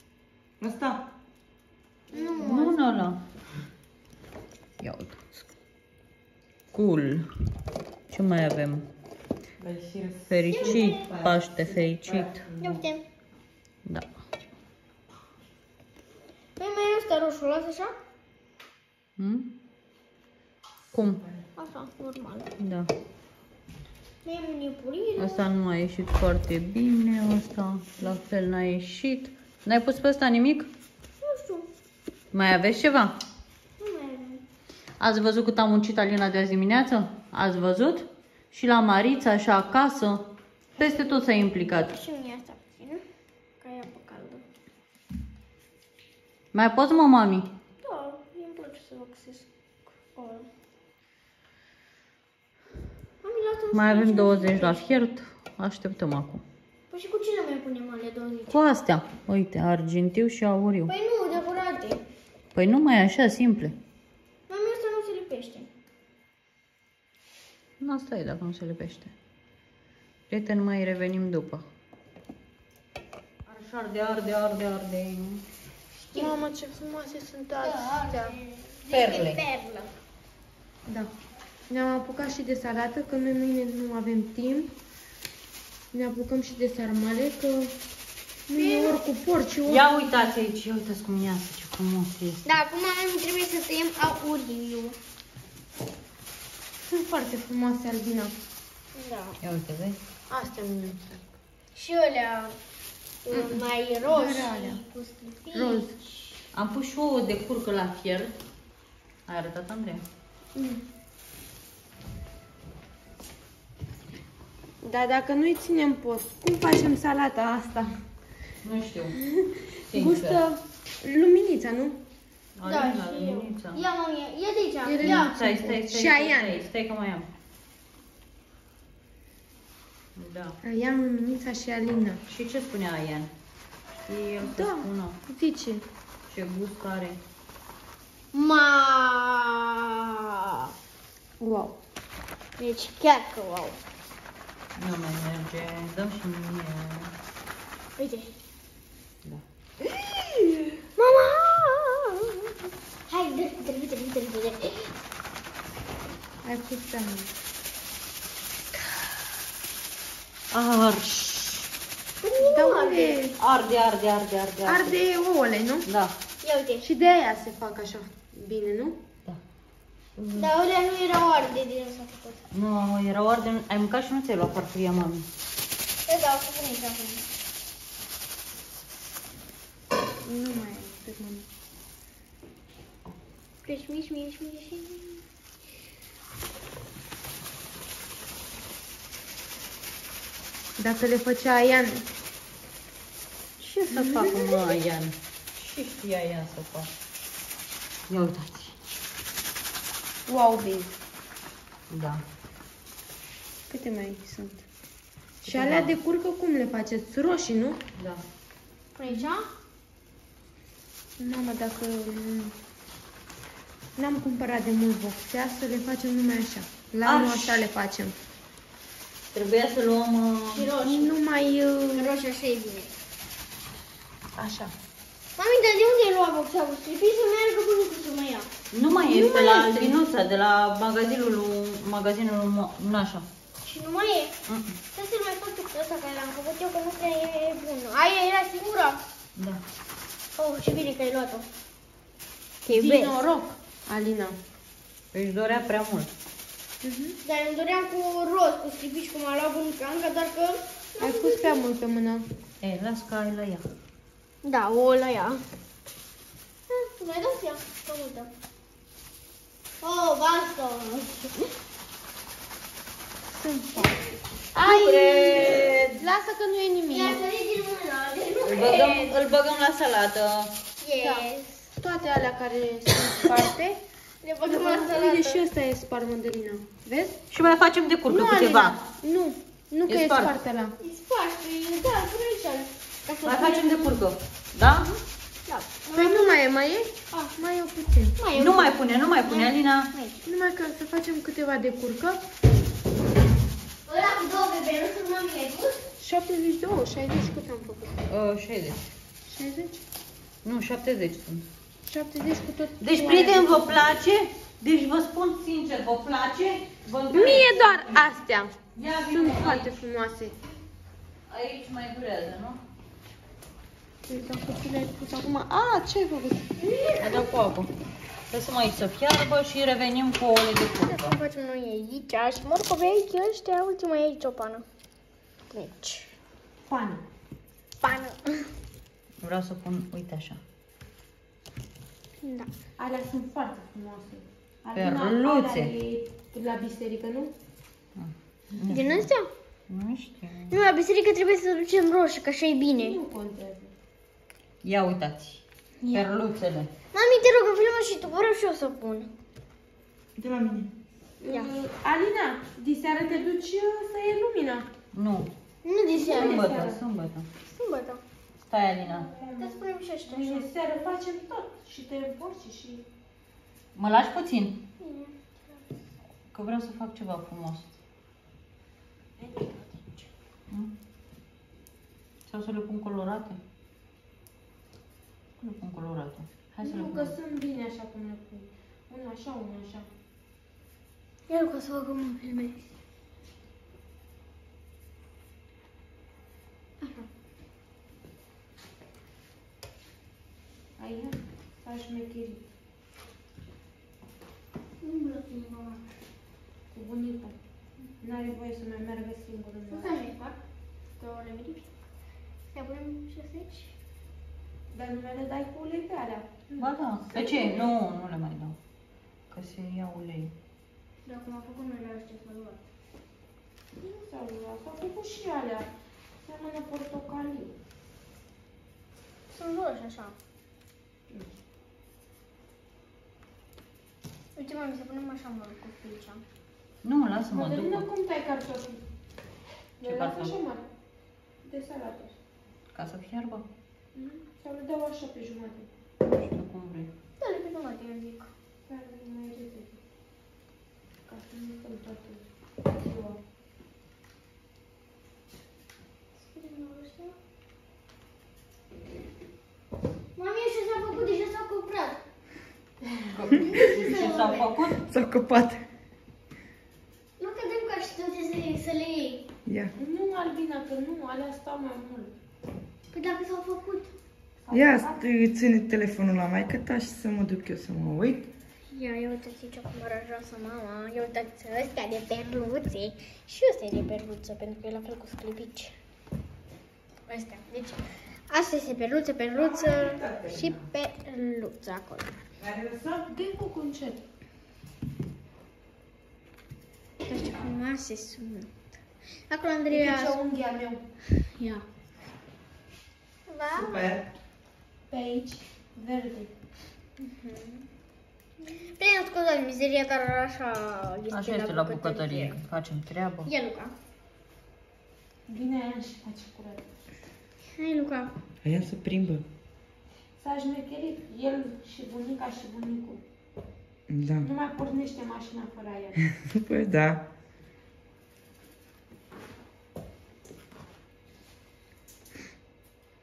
Asta. Nu, Nu în ăla. Ia uitați. Cool. Ce mai avem? Fericit, Paște fericit. ia uite. Da. Păi mai e ăsta roșu, las așa? Hmm? Cum? Așa, normal. Da. Mai am unipurire. Asta nu a ieșit foarte bine, asta la fel n-a ieșit. N-ai pus pe asta nimic? Nu știu, Mai aveți ceva? nu mai am. Ați văzut cât am muncit Alina de azi dimineață? Ați văzut? Și la Marița și acasă. Peste tot s-a implicat. Și mie asta puțin, ca e apă caldă. Mai poți, mă, mami? Da, mie îmi place să vopsesc acolo. Mami, lasă Mai avem 20 la fiert. Așteptăm acum. Păi și cu ce le mai punem alea două nici? Cu astea. Uite, argintiu și auriu. Păi nu, decorate. Păi nu mai așa, simple. Mami, asta nu se lipește. Nu asta e dacă nu se lipește. Prieteni, mai revenim după. Așa arde, arde, arde, arde. Mamă, ce frumoase sunt astea. Perle. Perlă. Da. Ne-am apucat și de salată, că noi mâine nu avem timp. Ne apucăm și de sarmale, că nu e ori cu porci, ori... Ia uitați aici, ia uitați cum iasă, ce frumos este. Da, acum mami trebuie să tăiem auriu. Sunt foarte frumoase, Albina. Da. Ia uite, vezi? Astea mie. Și alea uh, mai roșii, Care alea? cu sclipici. Roz. Am pus și ouă de curcă la fier. Ai arătat, Andreea? Mm. Dar dacă nu-i ținem post, cum facem salata asta? Nu știu. Sincer. Gustă luminița, nu? Da, Alina, și eu. Luminița. Ia, mami, ia, ia de aici. E Ia. Stai, stai, stai, Și stai, Aian. stai, stai că mai am. Da. Ia luminița și Alina. Și ce spunea Aian? Știi el să Da. spună Zice. ce gust are. Ma. Wow. Deci chiar că wow. Nu mai merge. Dăm și mie. Uite. Da. Mama! Hai, dă, dă, dă, dă, dă, dă, dă. Ai pus pe mine. Arș. Dar unde Arde, arde, arde, arde. arde ouăle, nu? Da. Ia uite. Și de aia se fac așa bine, nu? Da. Dar alea nu erau arde din s-a făcut. Nu, era arde. Ai mâncat și nu ți-ai luat farfuria, mami. Eu dau cu bunici acum. Nu mai ai pe mână. Deci mici, mici, mici. Dacă le făcea Ian, Ce să fac, mă, Aian? Ce știa Aian să fac? Ia uitați. Wow, baby. Da. Câte mai sunt? Și alea de curcă cum le faceți? Roșii, nu? Da. Până aici? Mamă, dacă mm, n-am cumpărat de mult boxea, să le facem numai așa. La anul Aș. așa le facem. Trebuia să luăm... Și Uh, roșii. Numai uh, Roșii așa e bine. așa. Mami, dar de unde ai luat boxeaua? Trebuie să meargă bunicul să mă ia. nu mai Nu este mai la este. Albinuța, de la magazinul lui, magazinul lui Mo- Nașa. Și nu mai e. Mm. Trebuie să-l mai fac pe ăsta care l-am făcut eu, că nu prea e bun. Aia era singura. Da. Oh, ce bine că ai luat-o. Te Din iubesc. noroc, Alina. Își dorea prea mult. Dar îmi doream cu roz, cu scripici, cum a luat bunica încă, dar că... Ai pus prea mult pe mână. E, las că ai la ea. Da, o la ea. Ah, Tu mai dați ea, că multă. Oh, basta. Sunt foarte. Ai, Lasă că nu e nimic. mi-a sărit din mână, deci nu Îl băgăm, cred. îl băgăm la salată. Yes. Toate alea care sunt sparte. Le băgăm la Uite, salată. și ăsta e spart mandarina. Vezi? Și mai facem de curcă nu, cu ceva. Alina. Nu, nu E că e spart. spart ăla. E spart, e- da, pune aici. Ca să Mai pune- facem de curcă. Da? Da. Păi nu mai e, mai e? Ah. Mai e puțin. Mai e Nu un mai pic. pune, nu mai pune, Alina. Aici. Numai că să facem câteva de curcă. Ăla cu două bebeluși, nu mi ai pus? 72, 60 cât am făcut? Uh, 60. 60? Nu, 70 sunt. 70 cu tot. Deci, cu prieteni, alea. vă place? Deci vă spun sincer, vă place? Vă Mie doar astea. Ia Sunt vină foarte aici. frumoase. Aici mai durează, nu? Păi dacă tu le-ai pus acum... A, ce ai făcut? A dat cu apă. Lăsăm aici să fiarbă și revenim cu ouăle de Cum curcă. facem noi aici? Și morcovi aici ăștia, uite mai e aici o pană. Deci, Pană. pană. Vreau să pun, uite așa. Da. Alea sunt foarte frumoase. Perluțe. alea e la biserică, nu? Din astea? Nu știu. Nu, la biserică trebuie să ducem roșii, că așa e bine. Nu contează. Ia uitați. Ia. Perluțele. Mami, te rog, filmă și tu, vreau și eu să pun. De la mine. Ia. Uh, Alina, diseară te duci uh, să iei lumina. Nu. Nu de seară. Sâmbătă, sâmbătă. Sâmbătă. Stai, Alina. Te spunem și ăștia. Mâine seară facem tot. Și te porci și... Mă lași puțin? Bine. Că vreau să fac ceva frumos. Nu? Sau să le pun colorate? Nu le pun colorate. Hai să le Nu, pun. că sunt bine așa cum le pui. Una așa, una așa. Ia Luca să facă mă filmezi. Ai, faci șmecherii Nu vreau să mă cu bunica. N-are voie să mai meargă singur în Nu oraș. stai mai fac. Că o le verific. Ia punem și asta aici. Dar nu le dai cu ulei pe alea. Ba da. Pe ce? Nu, nu le mai dau. Că se ia ulei. Dar cum a făcut noi la ăștia s-a luat. Nu s-au luat, s-au făcut și alea. Seamănă portocalii. Sunt roși așa. Uite, mami, să punem așa morcov pe aici. Nu, lasă-mă Mădălina, după. cum tai cartofii? Ce Le lasă cartofi? așa mari. De salată. Ca să fiarbă. Mhm. Sau le dau așa pe jumătate. Nu știu cum vrei. Da, le pe jumătate, eu zic. Care e mai repede. Ca să nu stăm toată ziua. Scriem ăștia. Mami, ăștia s-a făcut, deja s-a cumprat. Ce s-a făcut? S-a căpat. Nu cădem ca și toate să, să le iei. Ia. Nu, Albina, că nu, alea stau mai mult. Păi dacă s-au făcut. Ia, st- ține telefonul la maică ta și să mă duc eu să mă uit. Ia, ia uitați ce cum aranjează mama. Ia uitați ăstea de perluțe. Și ăsta e de perluță, pentru că e la fel cu sclipici. Astea. Deci, asta este perluță, perluță și perluță acolo. Dă cu concert. Uite ce frumoase sunt. Acolo, Uite Andreea. ce unghia meu. Ia. Va? Super. Pe aici, verde. Bine, scuzați mizeria, dar așa este, Așa este la bucătărie. Facem treabă. Ia, Luca. Vine aia și face curat. Hai, Luca. Aia să primbă. S-a șmecherit el și bunica și bunicul. Da. Nu mai pornește mașina fără aia. Păi da.